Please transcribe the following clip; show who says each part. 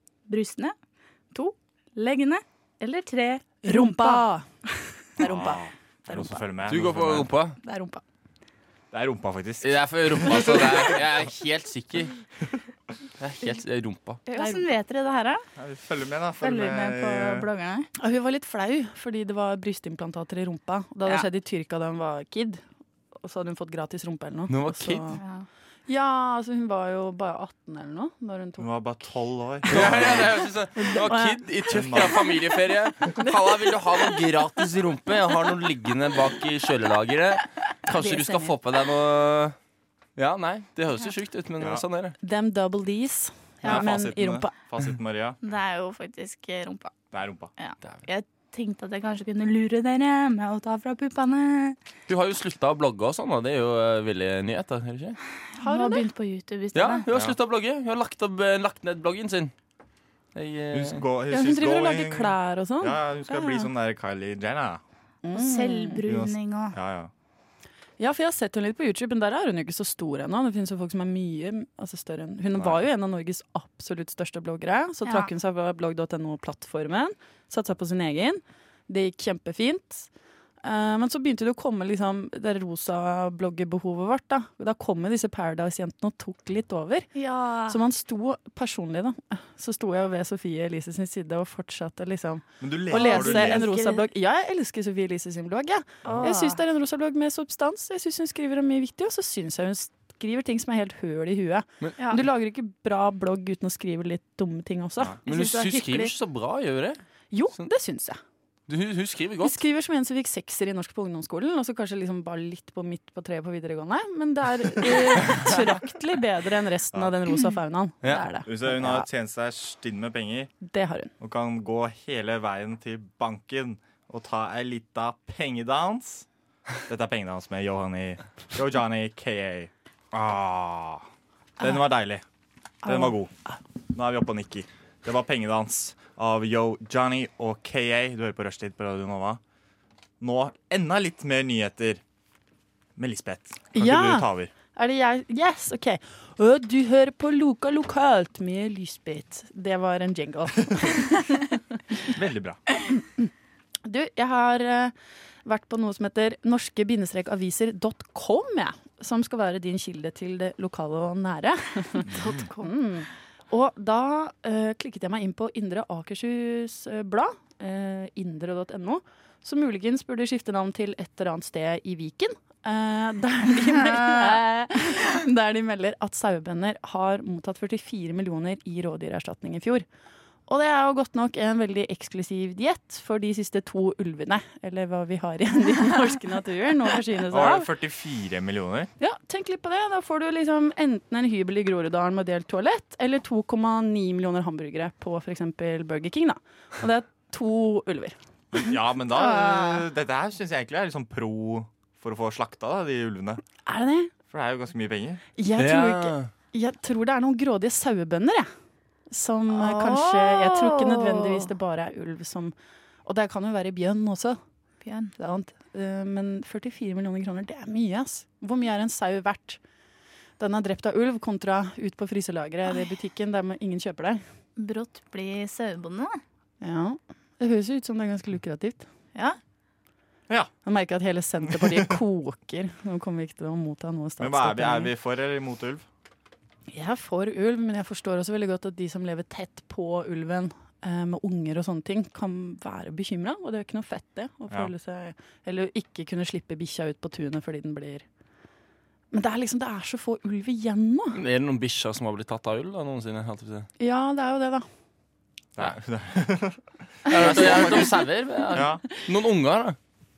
Speaker 1: brystene, 2. leggene eller 3.
Speaker 2: Rumpa! Det er rumpa.
Speaker 3: Det er noen som følger med.
Speaker 4: Du går
Speaker 3: Noen som
Speaker 4: for
Speaker 3: følger med.
Speaker 4: rumpa?
Speaker 1: Det er rumpa.
Speaker 3: Det er rumpa, faktisk.
Speaker 4: Det er for rumpa, altså. Det er, jeg er helt sikker. Jeg er helt det er rumpa.
Speaker 1: Hvordan vet dere det her? da?
Speaker 3: Ja, vi følger med, da.
Speaker 1: Følger med på
Speaker 3: eh,
Speaker 1: bloggerne?
Speaker 2: Ja, Hun var litt flau fordi det var brystimplantater i rumpa. Og Det hadde
Speaker 1: Ja.
Speaker 2: skjedd i Tyrkia da hun var kid. Og så hadde hun fått gratis rumpe eller noe.
Speaker 4: Når hun var
Speaker 2: Og så-
Speaker 4: kid?
Speaker 1: Ja.
Speaker 2: Ja, altså hun var jo bare 18 eller noe når hun
Speaker 3: Hun
Speaker 2: tok
Speaker 3: var bare tolv år.
Speaker 4: Ja, ja, det høres ut som Du var kid i Tyrkia, familieferie. Halla, vil du ha noe gratis rumpe? Jeg har noe liggende bak i kjølelageret. Kanskje
Speaker 2: Det
Speaker 4: du skal
Speaker 2: stemmer.
Speaker 4: få på deg noe Ja, nei, det høres jo sjukt ut, men
Speaker 3: Ja.
Speaker 4: sånn er det.
Speaker 2: Them double D's,
Speaker 3: Ja,
Speaker 2: men
Speaker 3: fasiten, eh,
Speaker 2: i rumpa.
Speaker 3: Fasiten, Maria.
Speaker 1: Det er jo faktisk eh, rumpa.
Speaker 3: Det er rumpa.
Speaker 1: Tenkte at jeg kanskje kunne lure dere med å ta fra puppene.
Speaker 4: Du har jo slutta å blogge og sånn, og det er jo eh, veldig nyhet, da. er det ikke?
Speaker 1: Hun har begynt på YouTube i
Speaker 4: Ja,
Speaker 1: stedet.
Speaker 4: hun har slutta å blogge. Hun har lagt, opp, eh, lagt ned bloggen sin. Jeg, eh,
Speaker 3: Hun, går,
Speaker 2: Ja, hun
Speaker 3: she's
Speaker 2: driver og lager
Speaker 3: going-
Speaker 2: klær og sånn.
Speaker 3: Ja, hun skal bli sånn der Kylie Jenner. Mm.
Speaker 1: Og selvbruning og
Speaker 3: Ja, ja.
Speaker 2: Ja, for jeg har sett henne litt på YouTube, men der er hun jo ikke så stor ennå. Det finnes jo folk som er mye altså større enn Hun var jo en av Norges absolutt største bloggere. Så
Speaker 1: Ja.
Speaker 2: trakk hun seg fra blogg.no-plattformen, satsa på sin egen. Det gikk kjempefint. Eh, men så begynte det å komme liksom, det rosa bloggerbehovet vårt. Da Da kom jo disse Paradise-jentene og tok litt over.
Speaker 1: Ja.
Speaker 2: Så man sto personlig, da. Så sto jeg jo ved Sofie Elise sin side og fortsatte liksom
Speaker 3: Men du
Speaker 2: å
Speaker 3: leser, har du
Speaker 2: lese en
Speaker 3: lest- Ah.
Speaker 2: rosa blogg. Ja, jeg elsker Sofie Elise sin blogg, jeg. Jeg syns det er en rosa blogg med substans. Jeg syns hun skriver om mye viktig, og så syns jeg hun skriver ting som er helt høl i huet.
Speaker 4: Men-
Speaker 1: Ja.
Speaker 2: Men du lager ikke bra blogg uten å skrive litt dumme ting også.
Speaker 3: Nei.
Speaker 4: men hun,
Speaker 1: synes det er
Speaker 4: hun skriver
Speaker 1: hyggelig.
Speaker 4: ikke så bra, gjør hun det?
Speaker 2: Jo,
Speaker 4: Sånn.
Speaker 2: det syns jeg.
Speaker 4: Du- Hun, hun skriver
Speaker 2: Hun
Speaker 4: godt.
Speaker 2: skriver som en som fikk sekser i norsk på ungdomsskolen, og så kanskje liksom bare litt på midt på treet på videregående, men det er eh, betraktelig bedre enn resten av den rosa faunaen. Det
Speaker 4: Ja.
Speaker 2: er det.
Speaker 3: Hun sier hun har tjent seg stinn med penger
Speaker 2: Det har hun.
Speaker 3: og kan gå hele veien til banken og ta ei lita pengedans. Dette er pengedans med Johanny Johanny KA. Ah, den var deilig. Den var god. Nå er vi oppe og nikker. Det var pengedans av Yo Johnny og KA. Du hører på Rushtid på Radio Nova. Nå enda litt mer nyheter med Lisbeth. Kan ikke
Speaker 2: Ja.
Speaker 3: du ta over?
Speaker 2: Er det jeg? Yes, ok. Og du hører på Loka lokalt med Lysbit. Det var en jingle.
Speaker 3: Veldig bra.
Speaker 2: Du, jeg har eh, vært på noe som heter norske-aviser.com, jeg. Som skal være din kilde til det lokale og nære. Mm. Og da eh, klikket jeg meg inn på Indre Akershus eh, Blad, eh, indre.no, som muligens burde skifte navn til et eller annet sted i Viken. eh, der,
Speaker 1: Eh,
Speaker 2: de melder, der de melder at sauebønder har mottatt 44 millioner i rådyrerstatning i fjor. Og det er jo godt nok en veldig eksklusiv diett for de siste to ulvene, eller hva vi har igjen i den norske naturen å forsyne seg
Speaker 3: Var
Speaker 2: av.
Speaker 3: det 44 millioner?
Speaker 2: Ja, tenk litt på det. Da får du liksom enten en hybel i Groruddalen med delt toalett, eller 2,9 millioner hamburgere på f.eks. Burger King. da. Og det er to ulver.
Speaker 3: Ja, men da
Speaker 1: Ah.
Speaker 3: eh, Dette her syns jeg egentlig er liksom pro for å få slakta da, de ulvene.
Speaker 2: Er det det?
Speaker 3: For det er jo ganske mye penger.
Speaker 2: Jeg tror, ikke, jeg tror det er noen grådige sauebønder, jeg. Som eh, kanskje Jeg tror ikke nødvendigvis det bare er ulv som Og det kan jo være bjørn også.
Speaker 1: Bjørn.
Speaker 2: Det er sant. Eh, Men 44 millioner kroner, det er mye, ass. Hvor mye er en sau verdt? Den er drept av ulv kontra ut på fryselageret eller i butikken der man- ingen kjøper det.
Speaker 1: Brått blir sauebonde.
Speaker 2: Ja. Det høres jo ut som det er ganske lukrativt.
Speaker 1: Ja.
Speaker 2: Jeg merker at hele Senterpartiet koker. Nå kommer vi ikke til å motta noe
Speaker 3: Men hva er vi, er
Speaker 2: statsstøtte.
Speaker 3: vi for eller imot ulv?
Speaker 2: Jeg er for ulv, men jeg forstår også veldig godt at de som lever tett på ulven eh, med unger og sånne ting, kan være bekymra. Og det er ikke noe fett, det. Å
Speaker 3: Ja.
Speaker 2: føle seg, eller ikke kunne slippe bikkja ut på tunet fordi den blir Men det er liksom, det er så få ulv igjen nå.
Speaker 4: Er det noen bikkjer som har blitt tatt av ulv da, noensinne? holdt jeg på å si?
Speaker 2: Ja, det er jo det, da.
Speaker 3: Nei.
Speaker 4: Jeg vet- jeg har hørt om sauer.
Speaker 3: Ja.
Speaker 4: Noen unger, da.